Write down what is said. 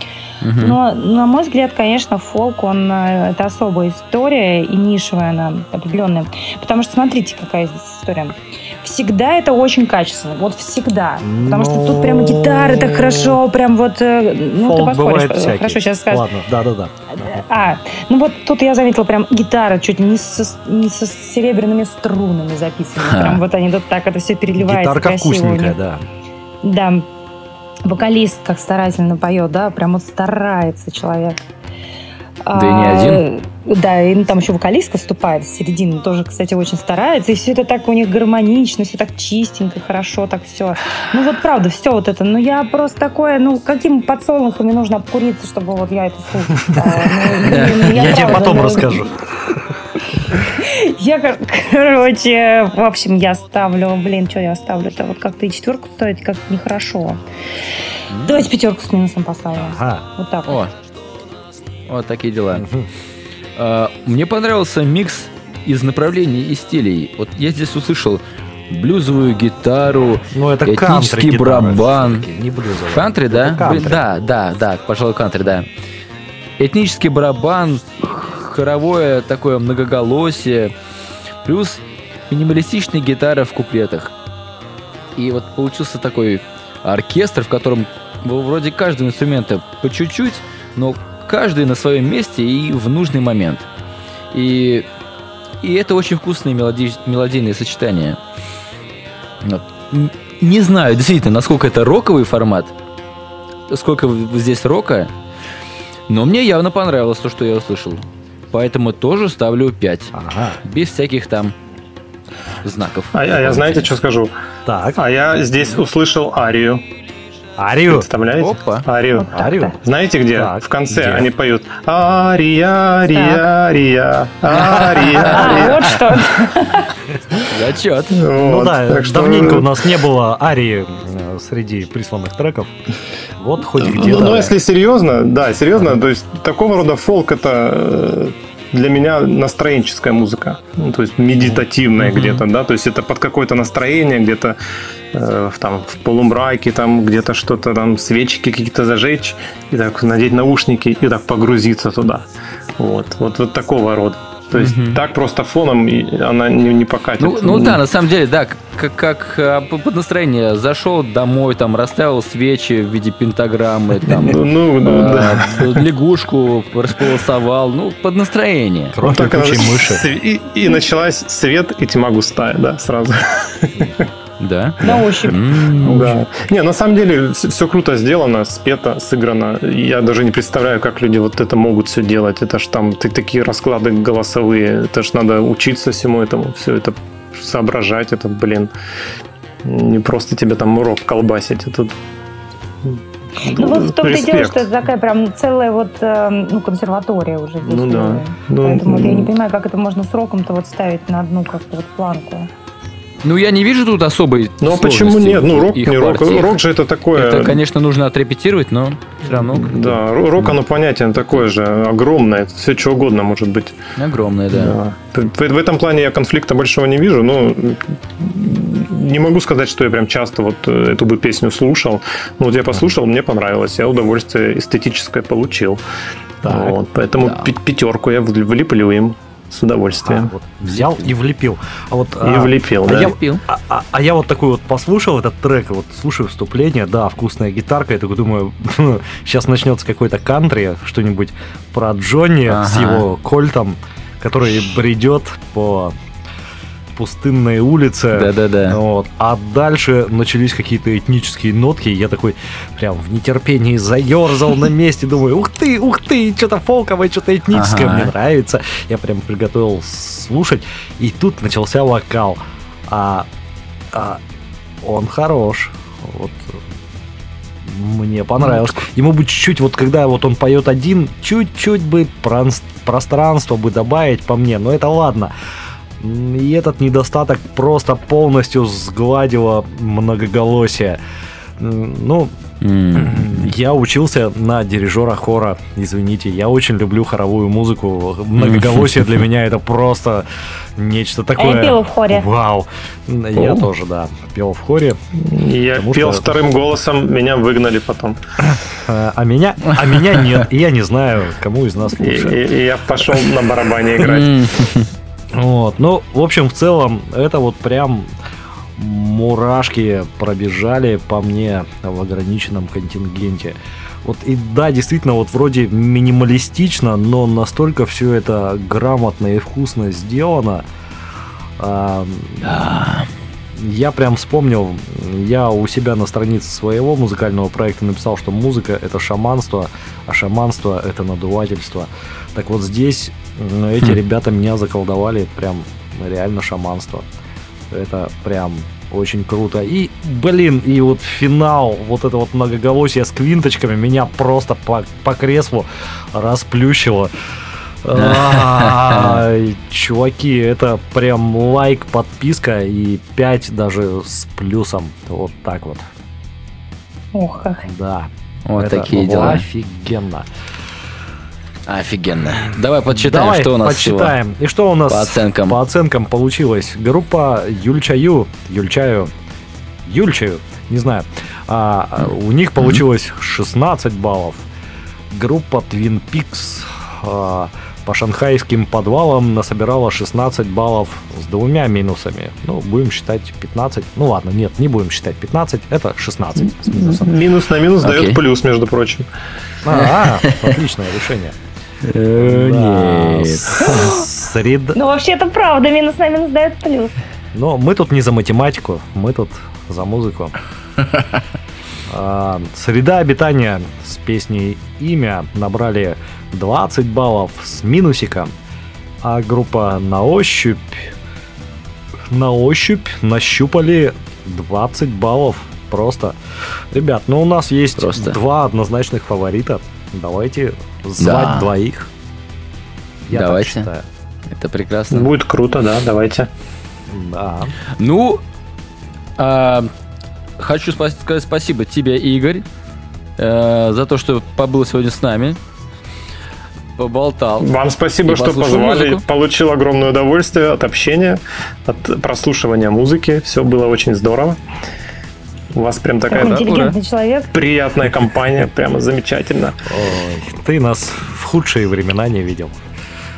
Но, на мой взгляд, конечно, фолк, он э, это особая история и нишевая она определенная. Потому что смотрите, какая здесь история. всегда это очень качественно. Вот всегда. Потому что тут прям Ну, гитары так хорошо, прям вот... э, Ну, ты Фолк поспоришь. бывает всякий. Хорошо, сейчас скажешь. Ладно, да-да-да. А, ну вот тут я заметила прям гитара чуть не со, не со серебряными струнами записаны. Ха. Прям вот они тут так это все переливается Гитарка красиво вкусненькая, да. Да. Вокалист как старательно поет, да, прям вот старается человек. Да и не один. Да, и там еще вокалистка вступает с середины, тоже, кстати, очень старается. И все это так у них гармонично, все так чистенько, хорошо, так все. Ну вот правда, все вот это. Ну я просто такое, ну каким подсолнухами нужно обкуриться, чтобы вот я это слушать стала? Ну, ну, Я тебе потом ну, расскажу. Я, кор- короче, в общем, я ставлю, блин, что я ставлю? Это вот как-то и четверку стоит, как нехорошо. Давайте пятерку с минусом поставим. Ага. Вот так вот. О, вот такие дела. А, Мне понравился микс из направлений и стилей. Вот я здесь услышал блюзовую гитару, Ну, это Этнический барабан. Не блюзовая. кантри, да? Кантри. Да, да, да, пожалуй, кантри, да. Этнический барабан, хоровое такое многоголосие, плюс минималистичная гитара в куплетах. И вот получился такой оркестр, в котором вроде каждого инструмента по чуть-чуть, но каждый на своем месте и в нужный момент. И, и это очень вкусные мелоди- мелодийные сочетания. Вот. Не знаю, действительно, насколько это роковый формат, сколько здесь рока, но мне явно понравилось то, что я услышал. Поэтому тоже ставлю 5. Ага. Без всяких там знаков. А, я- а я знаете, что скажу? Так, А я здесь услышал арию. Арию. Представляете? Опа. Арию. Арию. Знаете где? Так, в конце где? они поют Ария, Ария, Ария, Ария, Ария. вот что. Зачет. Ну да, давненько у нас не было арии э, среди присланных треков. Вот хоть Ну, где-то. ну, если серьезно, да, серьезно, то есть такого рода фолк это э, для меня настроенческая музыка, ну, то есть медитативная Мгм. где-то, да, то есть это под какое-то настроение, где-то э, там в полумраке, там где-то что-то там свечки какие-то зажечь и так надеть наушники и так погрузиться туда, вот, вот вот такого рода. То есть Мгм. так просто фоном она не, не покатит. Ну, ну да, на самом деле, да, как, как под настроение. Зашел домой, там, расставил свечи в виде пентаграммы, там, Ну, ну, ну, а, да. лягушку располосовал, ну, под настроение. Кровь Так она летучей мыши. и началась свет и тьма густая, да, сразу. Да? На ощупь. Да. Не, на самом деле все круто сделано, спето, сыграно. Я даже не представляю, как люди вот это могут все делать. Это ж там ты, такие расклады голосовые. Это ж надо учиться всему этому, все это соображать. Это, блин, не просто тебе там урок колбасить. Это Ну вот в том-то и дело, что это такая прям целая вот э, ну, консерватория уже здесь. Ну да. Ну, Поэтому вот я не понимаю, как это можно сроком-то вот ставить на одну как-то вот планку. Ну, я не вижу тут особой Ну а почему нет? Ну, рок не рок. Рок же это такое. Это, конечно, нужно отрепетировать, но все равно Да, ро- рок, оно понятие такое же, огромное, все что угодно может быть. огромное, да. Да. В, в этом плане я конфликта большого не вижу, но не могу сказать, что я прям часто вот э, эту бы песню слушал. Но вот я послушал, мне понравилось, я удовольствие эстетическое получил. Так. Вот, поэтому Да. пятерку я вл- влеплю им с А, удовольствием. вот взял и влепил. А вот, И а, влепил, а да. я-. А, а- а я вот такой вот послушал этот трек, вот слушаю вступление, да, вкусная гитарка, я такой думаю, сейчас начнется какой-то кантри, что-нибудь про Джонни с Ага. его кольтом, который бредет по пустынной улице. Да-да-да. Вот. А дальше начались какие-то этнические нотки, и я такой прям в нетерпении заерзал на месте, думаю, ух ты, ух ты, что-то фолковое, что-то этническое, мне нравится. Я прям приготовил слушать, и тут начался вокал. А, а он хорош. Вот мне понравилось. Ему бы чуть-чуть, вот когда вот он поет один, чуть-чуть бы пространство бы добавить по мне, но это ладно. И этот недостаток просто полностью сгладило многоголосие. Ну, я учился на дирижера хора, извините. Я очень люблю хоровую музыку. Многоголосие для меня это просто нечто такое. А я пела в хоре. Вау. Я тоже, да, пел в хоре. Я пел что- вторым голосом, меня выгнали потом. А а меня, а меня нет. И я не знаю, кому из нас И, лучше. и- и я пошел на барабане играть. Вот. Ну, в общем, в целом, это вот прям мурашки пробежали по мне в ограниченном контингенте. Вот и да, действительно, вот вроде минималистично, но настолько все это грамотно и вкусно сделано. А, Я прям вспомнил, я у себя на странице своего музыкального проекта написал, что музыка это шаманство, а шаманство это надувательство. Так вот здесь эти Хм. ребята меня заколдовали прям реально шаманство. Это прям очень круто. И, блин, и вот финал, вот это вот многоголосие с квинточками меня просто по, по креслу расплющило. Чуваки, это прям лайк, подписка и 5 даже с плюсом. Вот так вот. Ох. Да. Вот Это такие дела. Офигенно. Офигенно. Давай подсчитаем, Давай что у нас всего. подсчитаем. И что у нас По оценкам. по оценкам получилось? Группа Юльчаю, Юльчаю, Юльчаю, не знаю. А, а, у них получилось 16 баллов. Группа Twin Peaks а, по шанхайским подвалам насобирала 16 баллов с двумя минусами. Ну, будем считать 15. Ну ладно, нет, не будем считать 15. Это 16 с минусом. Минус на минус Окей. дает плюс, между прочим. А, отличное решение. Э, Нет. с- Среда, Ну, вообще, это правда. Минус на минус дает плюс. Но мы тут не за математику, мы тут за музыку. А, Среда обитания с песней «Имя» набрали 20 баллов с минусиком, а группа «На ощупь» на ощупь нащупали 20 баллов просто. Ребят, ну у нас есть Просто. два однозначных фаворита. Давайте звать Да. двоих. Я Давайте. так считаю. Это прекрасно. Будет круто, да, давайте. Да. Ну, а, хочу сказать спасибо тебе, Игорь, э, за то, что побыл сегодня с нами. Поболтал. Вам спасибо, что позвали. музыку. Получил огромное удовольствие от общения, от прослушивания музыки. Все было очень здорово. У вас прям такая Какой да, интеллигентный человек. приятная компания, прямо замечательно. Ой, ты нас в худшие времена не видел.